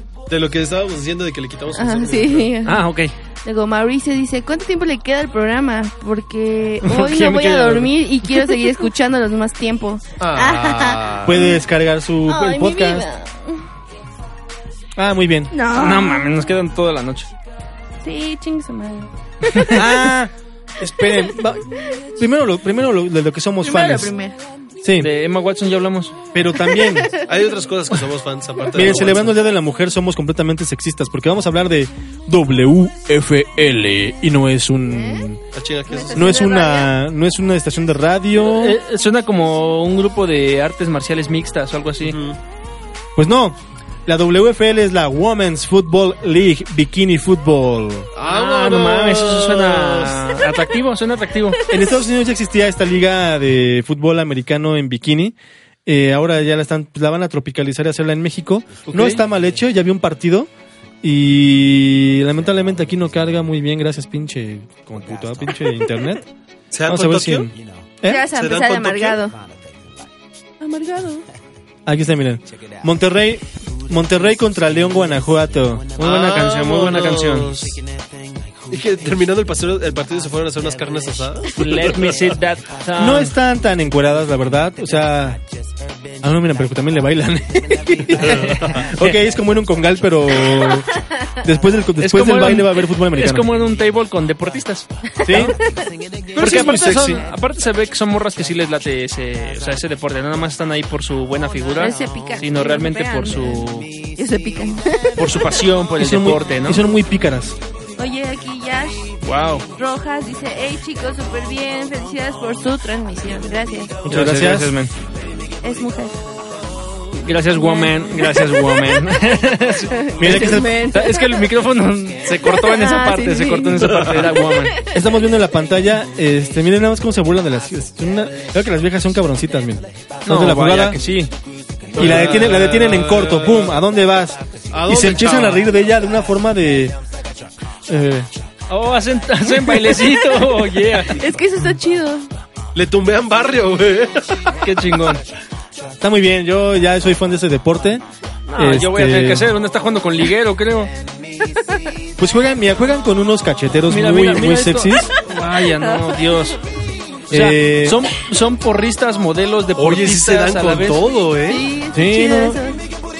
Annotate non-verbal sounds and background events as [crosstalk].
De lo que estábamos diciendo de que le quitamos el Ah, insomnio. sí. Ah, ok. [laughs] Luego Mauricio dice, ¿cuánto tiempo le queda al programa? [laughs] Porque hoy Ya no me voy a quiero dormir y quiero seguir escuchándolos más tiempo. Ah. Puede descargar su Ay, el mi podcast. vida. Ah, muy bien. No. No mames, nos quedan toda la noche. Sí, chingue su madre. ah, esperen. va- Primero, lo, primero lo- de lo que somos Primero, fans. primero. Sí, De Emma Watson ya hablamos. pero [laughs] también. Hay otras cosas que somos fans aparte. Miren, de celebrando el Día de la Mujer somos completamente sexistas porque vamos a hablar de WFL y no es un Ah, chinga, ¿qué es eso? no es una no es una estación de radio, Eh, suena como un grupo de artes marciales mixtas o algo así. Mm. pues no. La WFL es la Women's Football League Bikini Football. Ah, no mames, eso suena atractivo, suena atractivo. En Estados Unidos ya existía esta liga de fútbol americano en bikini. Eh, ahora ya la están la van a tropicalizar y hacerla en México. No Ok. está mal hecho, ya vi un partido y lamentablemente aquí no carga muy bien, gracias pinche computadora, pinche internet. ¿Se dan Vamos a con ver Tokio? si en- ¿Eh? Ya se va a ¿Se dan empezar con Tokio? amargado. Amargado. Aquí está, miren. Monterrey, Monterrey contra León Guanajuato. Muy buena canción, muy buena Vámonos. canción. Y que terminando el, paseo- el partido se fueron a hacer unas carnes asadas. Let me sit that song. No están tan encueradas, la verdad. O sea. Ah, no, mira, pero también le [laughs] bailan. ok, es como en un congal, pero. Después del, Es después como del en- baile va a haber fútbol Es americano. como en un table con deportistas. ¿Sí? Porque sí es muy aparte, son- sexy. aparte se ve que son morras que sí les late ese, o sea, ese deporte. No nada más están ahí por su buena figura, Se pican. sino realmente por su, Y se [laughs] pican. por su pasión por Y el son muy- deporte, ¿no? y son muy pícaras. Oye, aquí Yash Wow. Rojas dice, hey chicos, súper bien, felicidades por su transmisión. Gracias. Muchas gracias. Gracias, man. Es mujer. Gracias, woman. Gracias, [laughs] woman. Mira, que se- Men. es que el micrófono se cortó en esa Ah, parte, sí, se sí. cortó en esa parte. Era [laughs] woman. estamos viendo en la pantalla. Este, miren nada más cómo se burlan de las. es una- Creo que las viejas son cabroncitas, miren. Son de la vaya jugada. que sí. Y la detienen, la detienen en corto, ¡pum! ¿A dónde vas? ¿A y se dónde, empiezan chava? a reír de ella de una forma de. eh, Oh, hacen, hacen [laughs] bailecito. Oh, yeah. Es que eso está chido. Le tumbean barrio, güey. Qué chingón. está muy bien, yo ya soy fan de ese deporte. Ah, Yo voy a Este, tener que hacer. ¿Dónde está jugando con liguero, creo? Pues juegan, mira, juegan con unos cacheteros Mira, muy, mira, mira muy esto. [laughs] sexys. Vaya, no, Dios. O sea, Eh, son, son porristas, modelos, Oye, deportistas sí se dan a la con vez. todo, ¿eh? Sí, está Sí, chido no. eso.